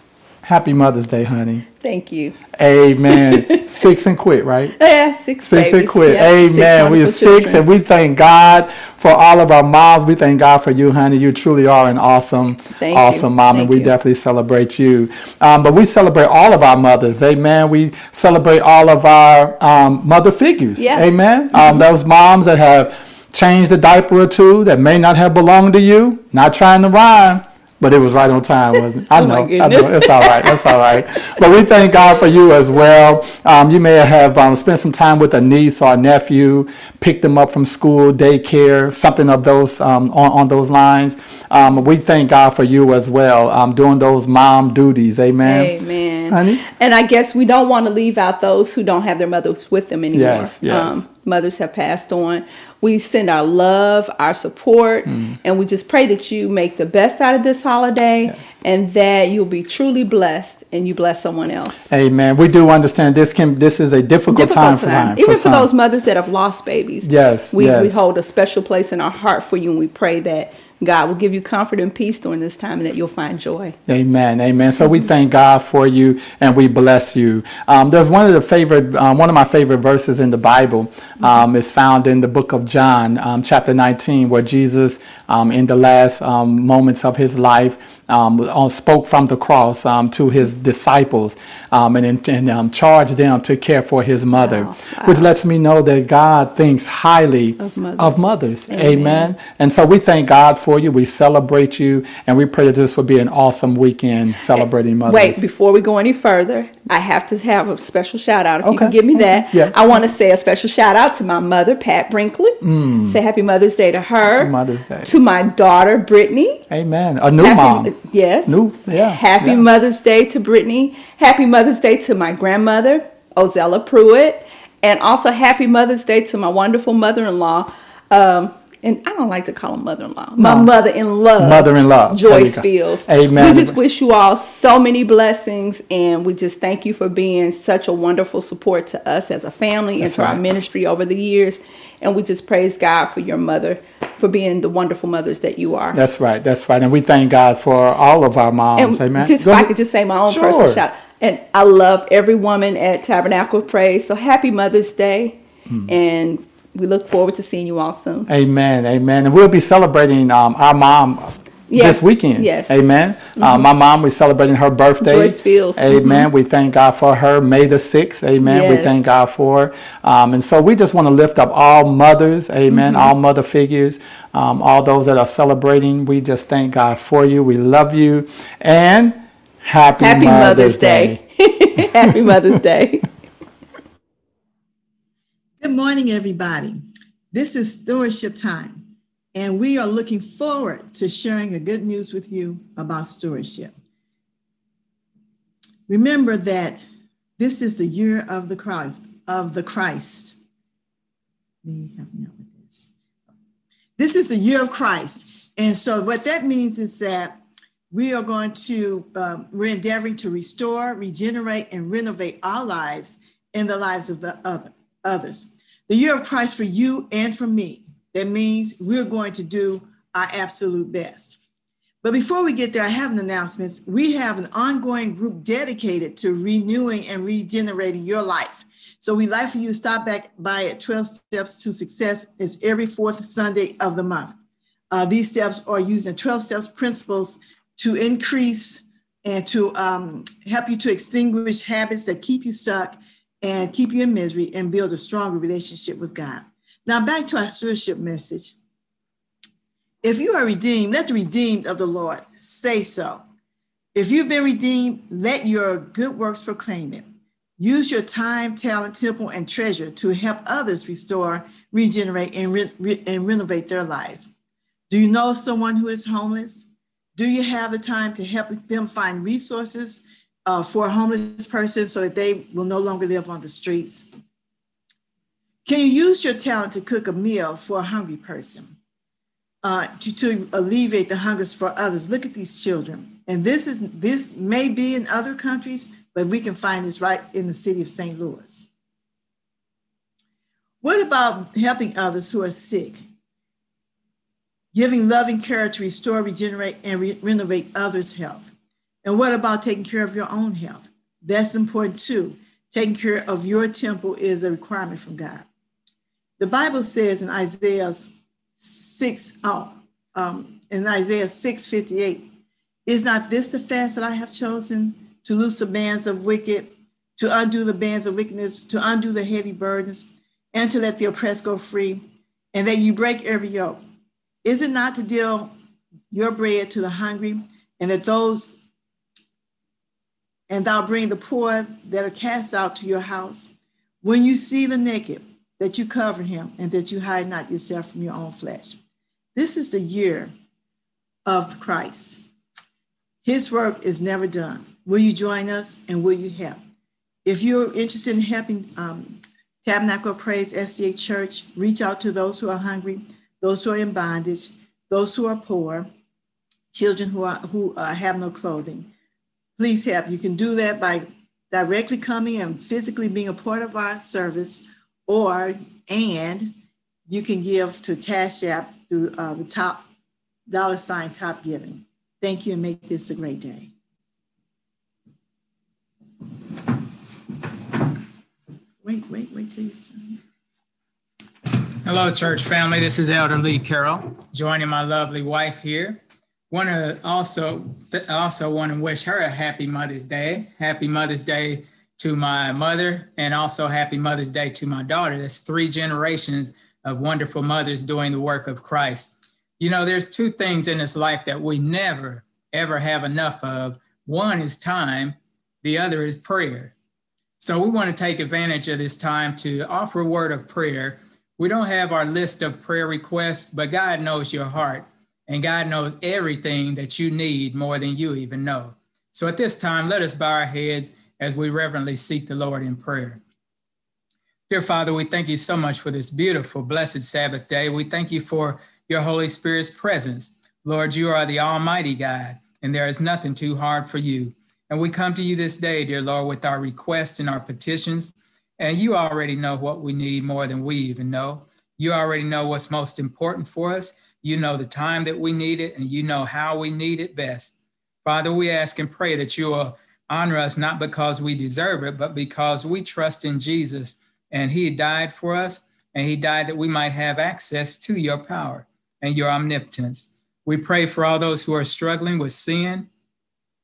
happy Mother's Day, honey? Thank you. Amen. six and quit, right? Yeah, six Six and quit. Amen. We are six, children. and we thank God for all of our moms. We thank God for you, honey. You truly are an awesome, Thank you. awesome mom, and we you. definitely celebrate you. Um, but we celebrate all of our mothers. Amen. We celebrate all of our um, mother figures. Yeah. Amen. Um, those moms that have changed a diaper or two that may not have belonged to you. Not trying to rhyme. But it was right on time, wasn't it? I Oh, know, I know. It's all right. That's all right. But we thank God for you as well. Um, you may have um, spent some time with a niece or a nephew, picked them up from school, daycare, something of those um, on, on those lines. Um, we thank God for you as well, um, doing those mom duties. Amen. Amen. Honey? And I guess we don't want to leave out those who don't have their mothers with them anymore. Um, Yes, yes. Mothers have passed on. We send our love, our support, Mm. and we just pray that you make the best out of this holiday Yes. and that you'll be truly blessed and you bless someone else. Amen. We do understand this can this is a difficult, time for time. Even for, some. those mothers that have lost babies. Yes, We, we hold a special place in our heart for you and we pray that God will give you comfort and peace during this time and that you'll find joy. Amen. Amen. So we thank God for you and we bless you. Um, there's one of the favorite, um, one of my favorite verses in the Bible um, is found in the book of John, um, chapter 19, where Jesus, um, in the last um, moments of his life, um, uh, spoke from the cross um, to his disciples um, and, and um, charged them to care for his mother, Wow. which lets me know that God thinks highly Of mothers. of mothers. Amen. Amen. And so we thank God for you. We celebrate you, and we pray that this will be an awesome weekend celebrating mothers. Wait, before we go any further, I have to have a special shout out. If you can give me that, yeah. I want to say a special shout out to my mother, Pat Brinkley. Say Happy Mother's Day to her. Mm. Happy Mother's Day. To my daughter, Brittany. Amen. A new Happy- mom. Yes. New, yeah. Happy yeah. Mother's Day to Brittany. Happy Mother's Day to my grandmother, Ozella Pruitt. And also Happy Mother's Day to my wonderful mother-in-law. Um, and I don't like to call them mother-in-law. My No. mother-in-law. Mother-in-law. Joyce. Fields. Amen. We just wish you all so many blessings and we just thank you for being such a wonderful support to us as a family That's and to our ministry over the years. And we just praise God for your mother, for being the wonderful mothers that you are. That's right. That's right. And we thank God for all of our moms. And Amen. just if I could just say my own Sure. personal shout. And I love every woman at Tabernacle Praise. So happy Mother's Day. Hmm. And we look forward to seeing you all soon. Amen. Amen. And we'll be celebrating um, our mom Yes, this weekend. yes. Amen. Uh, my mom, we're celebrating her birthday. Joyce Fields. Amen. We thank God for her. May the 6th. Amen. We thank God for her. Um, and so we just want to lift up all mothers. Amen. All mother figures. Um, all those that are celebrating. We just thank God for you. We love you. And happy, Happy Mother's, Mother's Day. happy Mother's Day. Good morning, everybody. This is stewardship time, and we are looking forward to sharing a good news with you about stewardship. Remember that this is the year of the Christ, of the Christ. Help me out with this. This is the year of Christ. And so what that means is that we are going to, um, we're endeavoring to restore, regenerate, and renovate our lives and the lives of the other, others. The year of Christ for you and for me. That means we're going to do our absolute best. But before we get there, I have an announcement. We have an ongoing group dedicated to renewing and regenerating your life. So we'd like for you to stop back by at 12 Steps to Success. It's every fourth Sunday of the month. Uh, these steps are using the 12 steps principles to increase and to um, help you to extinguish habits that keep you stuck and keep you in misery and build a stronger relationship with God. Now, back to our stewardship message. If you are redeemed, let the redeemed of the Lord say so. If you've been redeemed, let your good works proclaim it. Use your time, talent, temple, and treasure to help others restore, regenerate, and, re- re- and renovate their lives. Do you know someone who is homeless? Do you have the time to help them find resources uh, for a homeless person so that they will no longer live on the streets? Can you use your talent to cook a meal for a hungry person? Uh, to, to alleviate the hungers for others. Look at these children. And this is this may be in other countries, but we can find this right in the city of St. Louis. What about helping others who are sick? Giving loving care to restore, regenerate, and re- renovate others' health. And what about taking care of your own health? That's important too. Taking care of your temple is a requirement from God. The Bible says in Isaiah 6, oh, um, in Isaiah 6 58, is not this the fast that I have chosen to loose the bands of wicked, to undo the bands of wickedness, to undo the heavy burdens, and to let the oppressed go free, and that you break every yoke? Is it not to deal your bread to the hungry, and that those and thou bring the poor that are cast out to your house? When you see the naked, that you cover him, and that you hide not yourself from your own flesh. This is the year of Christ. His work is never done. Will you join us and will you help? If you're interested in helping um, Tabernacle Praise SDA Church, reach out to those who are hungry, those who are in bondage, those who are poor, children who, are, who uh, have no clothing. Please help. You can do that by directly coming and physically being a part of our service, or and you can give to Cash App through uh, the top dollar sign top giving. Thank you and make this a great day. Wait, wait, wait till you. Hello, church family. This is Elder Lee Carrell, joining my lovely wife here. Want to also also want to wish her a happy Mother's Day. Happy Mother's Day to my mother, and also happy Mother's Day to my daughter. That's three generations of wonderful mothers doing the work of Christ. You know, there's two things in this life that we never, ever have enough of. One is time, the other is prayer. So we want to take advantage of this time to offer a word of prayer. We don't have our list of prayer requests, but God knows your heart and God knows everything that you need more than you even know. So at this time, let us bow our heads as we reverently seek the Lord in prayer. Dear Father, we thank you so much for this beautiful, blessed Sabbath day. We thank you for your Holy Spirit's presence. Lord, you are the Almighty God, and there is nothing too hard for you. And we come to you this day, dear Lord, with our requests and our petitions. And you already know what we need more than we even know. You already know what's most important for us. You know the time that we need it, and you know how we need it best. Father, we ask and pray that you will honor us not because we deserve it, but because we trust in Jesus and he died for us, and he died that we might have access to your power and your omnipotence. We pray for all those who are struggling with sin